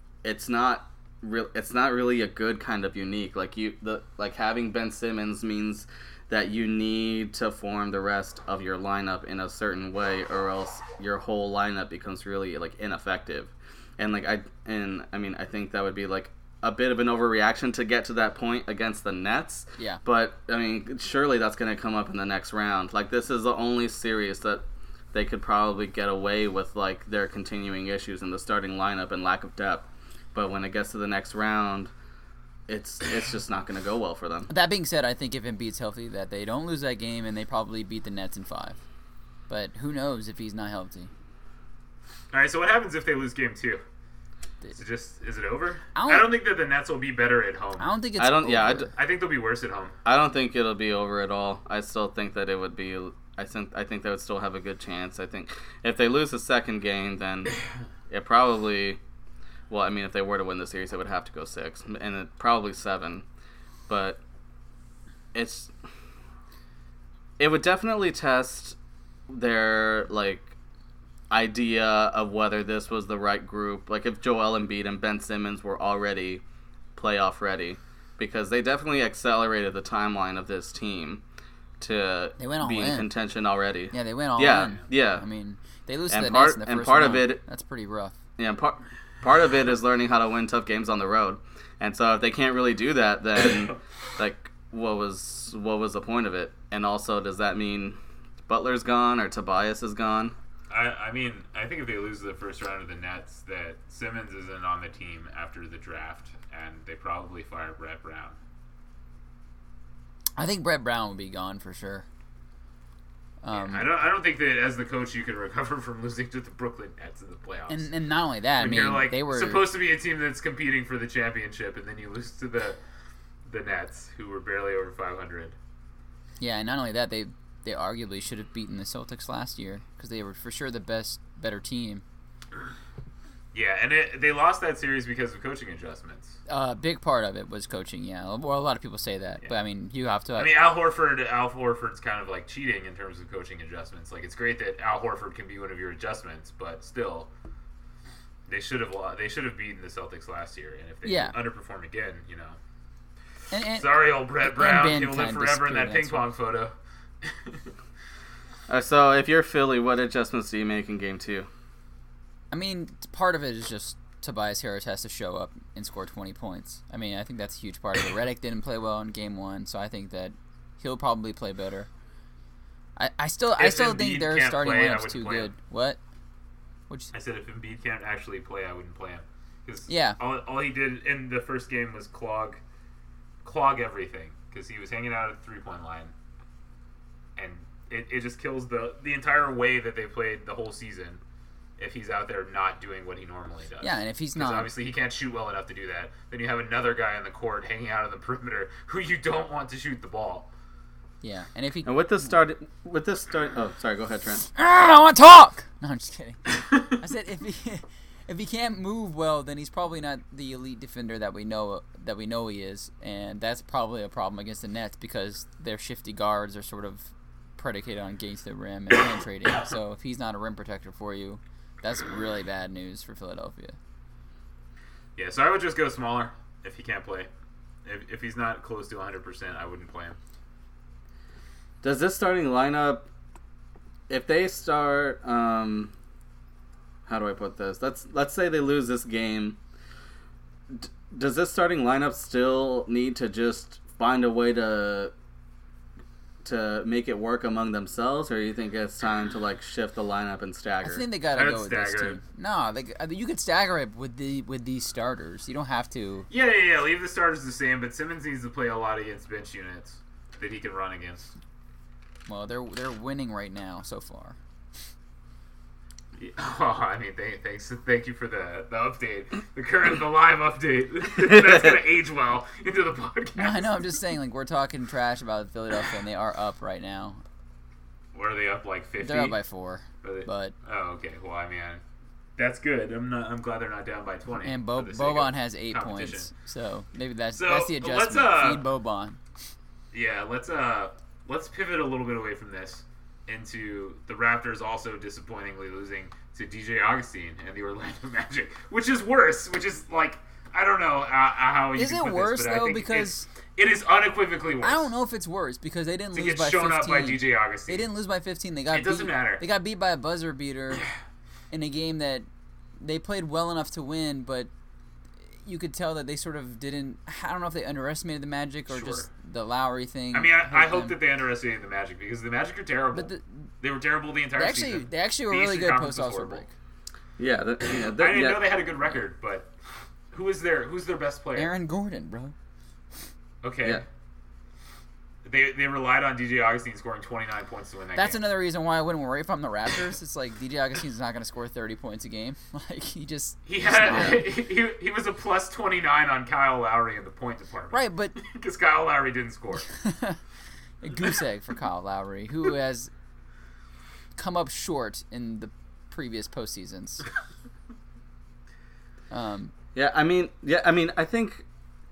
it's not real it's not really a good kind of unique like you the like having Ben Simmons means that you need to form the rest of your lineup in a certain way or else your whole lineup becomes really like ineffective and like I and I mean I think that would be like a bit of an overreaction to get to that point against the Nets Yeah. but I mean surely that's going to come up in the next round like this is the only series that they could probably get away with like their continuing issues in the starting lineup and lack of depth. But when it gets to the next round, it's it's just not going to go well for them. That being said, I think if Embiid's healthy, that they don't lose that game and they probably beat the Nets in five. But who knows if he's not healthy? All right, so what happens if they lose game two? They- Is it just is it over? I I don't- don't, think that the Nets will be better at home. I I, don't think it's. I don't. Yeah, I, d- over. think they'll be worse at home. I don't think it'll be over at all. I still think that it would be. I think I think they would still have a good chance. I think if they lose the second game, then it probably. Well, I mean, if they were to win the series, it would have to go six, and it, probably seven. But it's it would definitely test their like idea of whether this was the right group. Like if Joel Embiid and Ben Simmons were already playoff ready, because they definitely accelerated the timeline of this team to They went all be in in. contention already. yeah, they went all yeah, in. yeah. I mean, they lose And to the part- Nets in the and first part of round. it- That's pretty rough. Yeah, part part of it is learning how to win tough games on the road, and so if they can't really do that, then like what was what was the point of it? And also, does that mean Butler's gone or Tobias is gone? I, I mean, I think if they lose the first round of the Nets, that Simmons isn't on the team after the draft, and they probably fire Brett Brown. I think Brett Brown would be gone for sure. Um, I don't I don't think that as the coach you can recover from losing to the Brooklyn Nets in the playoffs. and, and not only that, I When mean, you're like they were supposed to be a team that's competing for the championship, and then you lose to the the Nets, who were barely over 500. Yeah, and not only that, they they arguably should have beaten the Celtics last year because they were for sure the best, better team. Yeah, and it, they lost that series because of coaching adjustments. A Uh, big part of it was coaching. Yeah, well, a lot of people say that, but I mean, you have to. I mean, Al Horford. Al Horford's kind of like cheating in terms of coaching adjustments. Like, it's great that Al Horford can be one of your adjustments, but still, they should have lo- they should have beaten the Celtics last year. And if they Yeah. underperform again, you know, and, and- sorry, old Brett Brown, Ben he'll live kinda forever in that disappeared, ping pong photo. Uh, so if you're Philly, what adjustments do you make in game two? I mean, part of it is just Tobias Harris has to show up and score 20 points. I mean, I think that's a huge part of it. Redick didn't play well in game one, so I think that he'll probably play better. I, I still I If still Embiid think their can't starting play, I lineup's wouldn't too play good. him. What? What'd you say? I said if Embiid can't actually play, I wouldn't play him. 'Cause Yeah. all, all he did in the first game was clog, clog everything because he was hanging out at the three point line, and it, it just kills the the entire way that they played the whole season. if he's out there not doing what he normally does. Yeah, um, and if he's 'Cause not, obviously he can't shoot well enough to do that. Then you have another guy on the court hanging out on the perimeter who you don't want to shoot the ball. yeah, and if he, And with this start, with this start. Oh, sorry. Go ahead, Trent. I don't want to talk. No, I'm just kidding. I said if he, if he can't move well, then he's probably not the elite defender that we know that we know he is, and that's probably a problem against the Nets because their shifty guards are sort of predicated on getting to the rim and penetrating. so if he's not a rim protector for you, that's really bad news for Philadelphia. Yeah, so I would just go smaller if he can't play. If, if he's not close to 100%, I wouldn't play him. Does this starting lineup, if they start, um, how do I put this? Let's let's say they lose this game. D- does this starting lineup still need to just find a way to to make it work among themselves, or do you think it's time to like shift the lineup and I stagger? think they gotta I'd go with this stagger it. team. No, they, I mean, you could stagger it with the with these starters. You don't have to. Yeah, yeah, yeah. Leave the starters the same, but Simmons needs to play a lot against bench units that he can run against. Well, they're they're winning right now so far. Yeah. Oh, I mean, thank, thanks, thank you for the, the update, the current, the live update. That's gonna age well into the podcast. No, I know. I'm just saying, like we're talking trash about Philadelphia, and they are up right now. Were they up like fifty? They're up by four, Are they- but Oh, okay. Well, I mean, that's good. I'm not. I'm glad they're not down by twenty. and Bo- for the sake of- Boban has eight competition. points, so maybe that's So, that's the let's, adjustment. uh, Feed Boban. Yeah, let's uh, let's pivot a little bit away from this into the Raptors also disappointingly losing to DJ Augustine and the Orlando Magic, which is worse. Which is like. I don't know uh, how you Is can it put this, worse, but I though? think Because- it's- it is unequivocally worse. I don't know if it's worse because they didn't to lose get by shown 15. up by DJ Augustine. They didn't lose by 15. They got It doesn't beat, matter. They got beat by a buzzer beater in a game that they played well enough to win, but you could tell that they sort of didn't. I don't know if they underestimated the Magic or Sure. just the Lowry thing. I mean, hurt I, I hope them. that they underestimated the Magic because the Magic are terrible. But the, they were terrible the entire they actually season. they actually were The really Eastern good Conference post was All Star horrible. break. yeah, that, yeah, I that- didn't yeah. know they had a good record, but who is their who's their best player? Aaron Gordon, bro. okay. Yeah. They, they relied on DJ Augustine scoring 29 points to win that That's game. another reason why I wouldn't worry if I'm the Raptors. It's like DJ Augustine's not going to score 30 points a game. Like he just he he's not. had he, he was a plus 29 on Kyle Lowry in the point department. right, but Because Kyle Lowry didn't score. a goose egg for Kyle Lowry, who has come up short in the previous postseasons. Um, Yeah, I mean, yeah, I mean, I think